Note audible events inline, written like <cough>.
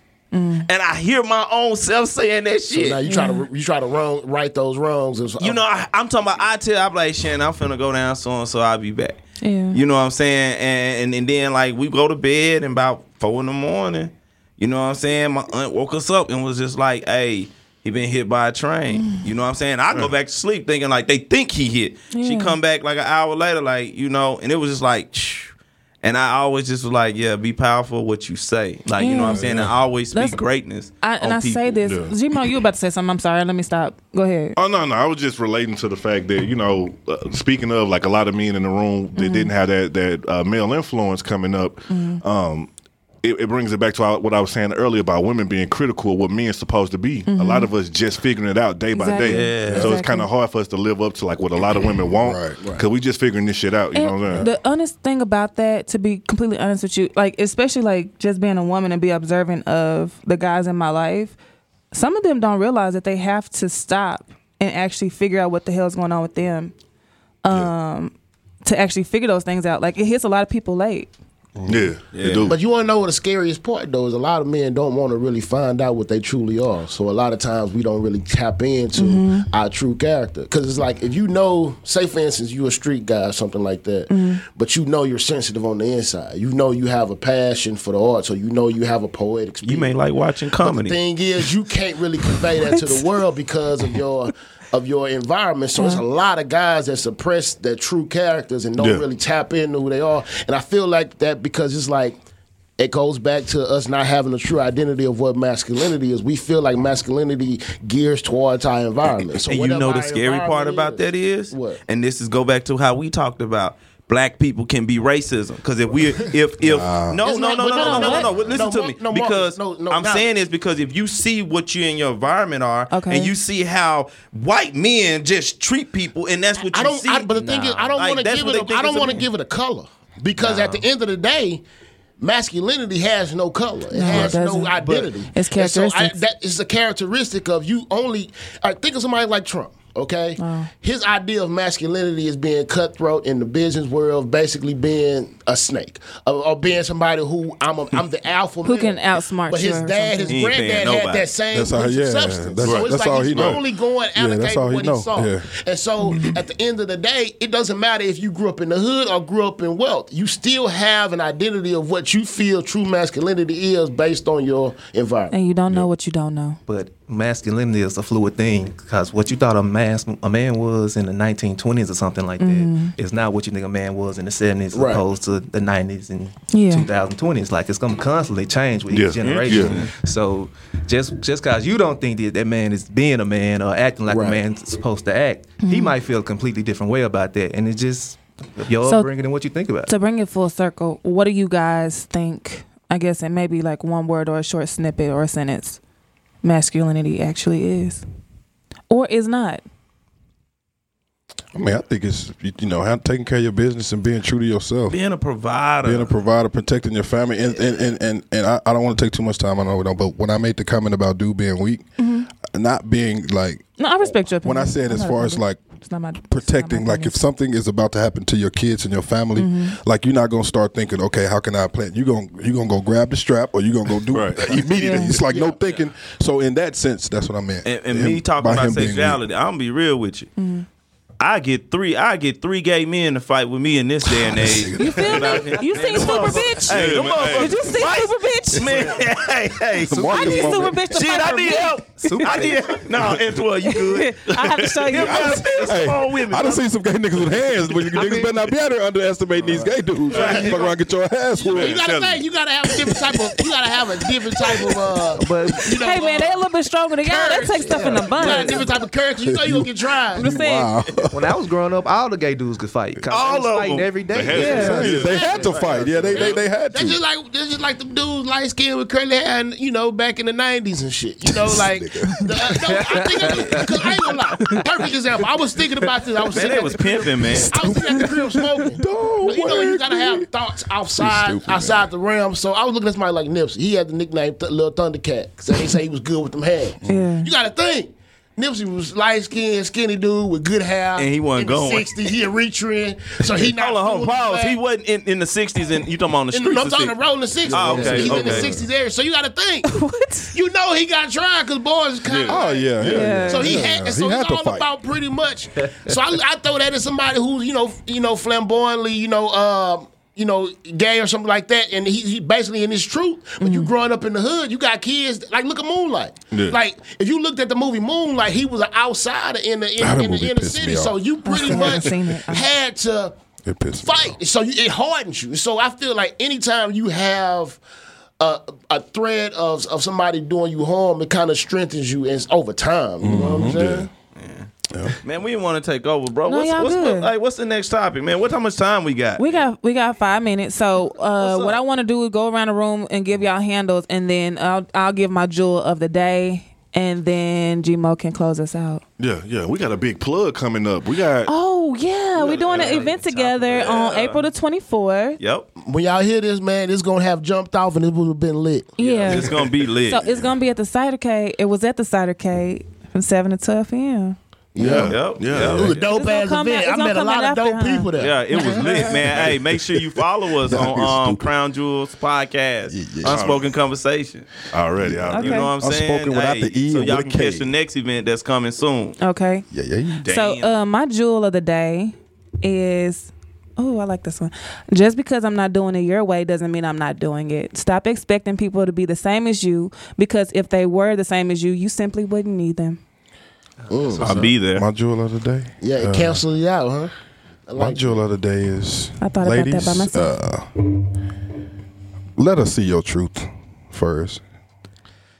And I hear my own self saying that shit. Now you try to you try to wrong right those wrongs. And so, Oh. You know, I, I'm talking about. I tell, I'm like, Shannon, I'm finna go down so and so. I'll be back. Yeah. You know what I'm saying? And, and and then like we go to bed and about four in the morning. You know what I'm saying? My aunt woke us up and was just like, "Hey, He been hit by a train. Mm. You know what I'm saying? I go back to sleep thinking like they think he hit. She come back like an hour later, like you know, and it was just like. <sniffs> And I always just was like, yeah, be powerful what you say. Like you know what I'm Yeah. saying. And I always speak That's- greatness. I, and on I say people. this, Yeah. Gmo, you about to say something? I'm sorry. Let me stop. Go ahead. Oh no, no. I was just relating to the fact that you know, uh, speaking of like a lot of men in the room that Mm-hmm. didn't have that that uh, male influence coming up. Um, it, it brings it back to what I was saying earlier about women being critical of what men supposed to be. A lot of us just figuring it out day by Mm-hmm. Exactly. day. So it's Exactly. kind of hard for us to live up to like what a lot of women want because we just figuring this shit out. You know what I'm saying? And the honest thing about that, to be completely honest with you, like especially like just being a woman and be observant of the guys in my life, some of them don't realize that they have to stop and actually figure out what the hell's going on with them. Um to actually figure those things out. Like it hits a lot of people late. Mm-hmm. yeah, they do. But you want to know what the scariest part though is a lot of men don't want to really find out what they truly are. So a lot of times we don't really tap into our true character because it's like if you know, say for instance, you a street guy or something like that, but you know you're sensitive on the inside. You know you have a passion for the arts, or you know you have a poetic. You may like watching comedy. The thing is, you can't really convey that to the world because of your of your environment. So it's a lot of guys that suppress their true characters and don't Yeah. really tap into who they are. And I feel like that because it's like it goes back to us not having a true identity of what masculinity is. We feel like masculinity gears towards our environment. So and you whatever know the our scary part environment about that is, What? and this is go back to how we talked about black people can be racism because if we if if no It's no no not- but no no no no, no, no, no, what? listen No, to Mar- me no, Marcus, because no, no, I'm not- saying is because if you see what you in your environment are Okay. and you see how white men just treat people and that's what you I don't. see I, but the thing is, I don't Like, want to that's give what it. they A, think I don't it's a want to man. give it a color because at the end of the day, masculinity has no color. It has no doesn't. identity. It's And so I- characteristics. that is a characteristic of you only. I think of somebody like Trump. Okay, his idea of masculinity is being cutthroat in the business world, basically being a snake or, or being somebody who I'm. A, <laughs> I'm the alpha. Who can male. outsmart But you his or dad, his something. He ain't paying granddad had nobody. that same That's how- piece of yeah, substance. that's so right. it's That's all like he he's know. only going Yeah, that's allocating all he what know. he saw. Yeah. And so Mm-hmm. at the end of the day, it doesn't matter if you grew up in the hood or grew up in wealth. You still have an identity of what you feel true masculinity is based on your environment. And you don't know what you don't know. But masculinity is a fluid thing because what you thought a mas- a man was in the 1920s or something like that is not what you think a man was in the 70s Mm-hmm. Right. opposed to the 90s and Yeah. 2020s. Like it's going to constantly change with Yeah. each generation. Yeah. So just just because you don't think that that man is being a man or acting like Right. Mm-hmm. a man's supposed to act, he might feel a completely different way about that. And it's just your So- upbringing and what you think about. To bring it full circle, what do you guys think? I guess in maybe like one word or a short snippet or a sentence, masculinity actually is, or is not. I mean, I think it's you you know how taking care of your business and being true to yourself. being a provider Being a provider, protecting your family, and and and and, and I, I don't want to take too much time. I know we don't, but when I made the comment about dude being weak, not being like No, I respect your opinion. when I said I'm as not far as offended. like It's not my- it's not my protecting, like opinion. if something is about to happen to your kids and your family, like you're not gonna start thinking, okay, how can I plan? You gonna you gonna go grab the strap or you gonna go do Right. it <laughs> immediately. Yeah. It's like no thinking. So in that sense, that's what I meant. and, and Him- me talking by about him being weak. sexuality, I'm gonna be real with you. I get three. I get three gay men to fight with me in this day <laughs> and age. You feel me? You seen Super Bitch? Hey, them Did you see Super Bitch? Man, hey, hey, It's a I Marcus need Super moment. Bitch to shit, fight I for need me. help. I need no. It's well, you good? <laughs> I have to show you. Hey, Small women. I done seen some gay niggas with hands, but you niggas better not be out there underestimating these gay dudes. Fuck around, get your ass You whooped. gotta think. You gotta have a different type of. You gotta have a different type of. <laughs> Uh, But you know, Hey man, uh, they a little bit stronger than y'all. They take stuff in the you got a bun. different type of courage. You know you gonna get I'm tried. just saying. Wow. <laughs> when I was growing up, all the gay dudes could fight. 'cause All they was of fighting them. every They day. had to. Yeah, they had to fight. Yeah, they they, they had That's just to. like that's just like the dudes light skinned with curly hair, and, you know, back in the nineties and shit. <laughs> You know, like the, uh, no, I think it was- cause I ain't gonna <laughs> lie. Perfect example. I was thinking about this. I was Man, sitting they at was the crib- pimping, man. I was sitting at the crib smoking. Don't you know, you worry, gotta Cleve. have thoughts outside He's stupid, outside man. the realm. So I was looking at somebody like Nipsey. He had the nickname Th- Little Thundercat because they say he was good with them hands. Yeah. You gotta think. Nipsey was light skinned, skinny dude with good hair. And he wasn't in the going. 60s, he a retrend. So he not. Hold on, hold on, fooling pause. black. He wasn't in, in the '60s, and you talking about on the In the, streets? no, I'm of talking six. about rolling 60s. Oh, okay, He's in the okay. 60s area. So you got to think. What? You know he got tried because boys kind Oh yeah, yeah. yeah. So he yeah. had, so had it's all about pretty much. So I, I throw that at somebody who's you know you know flamboyantly you know um, you know, gay or something like that, and he, he basically in his truth. When Mm-hmm. you growing up in the hood, you got kids like look at Moonlight. Yeah. Like if you looked at the movie Moonlight, he was an outsider in the in, Ah, that in movie the inner pissed me city, off. so you pretty <laughs> still haven't much seen it. had to It pissed me fight. So you, it hardens you. So I feel like anytime you have a, a thread of, of somebody doing you harm, it kind of strengthens you and it's over time. You know what I'm saying? Man, we didn't want to take over, bro. No, what's, y'all what's The, good. like, what's the next topic, man? What how much time we got? We got we got five minutes. So uh, what I want to do is go around the room and give y'all handles, and then I'll I'll give my jewel of the day, and then Gmo can close us out. Yeah, yeah. We got a big plug coming up. We got Oh yeah, we're doing an event together on April the twenty fourth. yep. When y'all hear this, man, it's gonna have jumped off and it would have been lit. Yeah. It's gonna be lit. So it's gonna be at the Cider Cave. It was at the Cider Cave from seven to twelve p.m. yeah, Yep, yeah. It was a dope It's gonna ass come out- event. it's I met gonna a come lot out of dope after, huh? people there. Yeah, it was lit, man. Hey, make sure you follow <laughs> us on um, Crown Jewels Podcast, Unspoken Conversation. Already, already. Okay. You know what I'm saying? Unspoken without Hey, the E so and y'all with a can catch K. the next event that's coming soon. Okay. Yeah, yeah, yeah. So Damn. uh, my jewel of the day is oh I like this one. Just because I'm not doing it your way doesn't mean I'm not doing it. Stop expecting people to be the same as you because if they were the same as you, you simply wouldn't need them. I'll be there. My jewel of the day. Yeah, it canceled it out, huh? My jewel of the day is I thought about that by ladies, myself. Uh, let us see your truth first.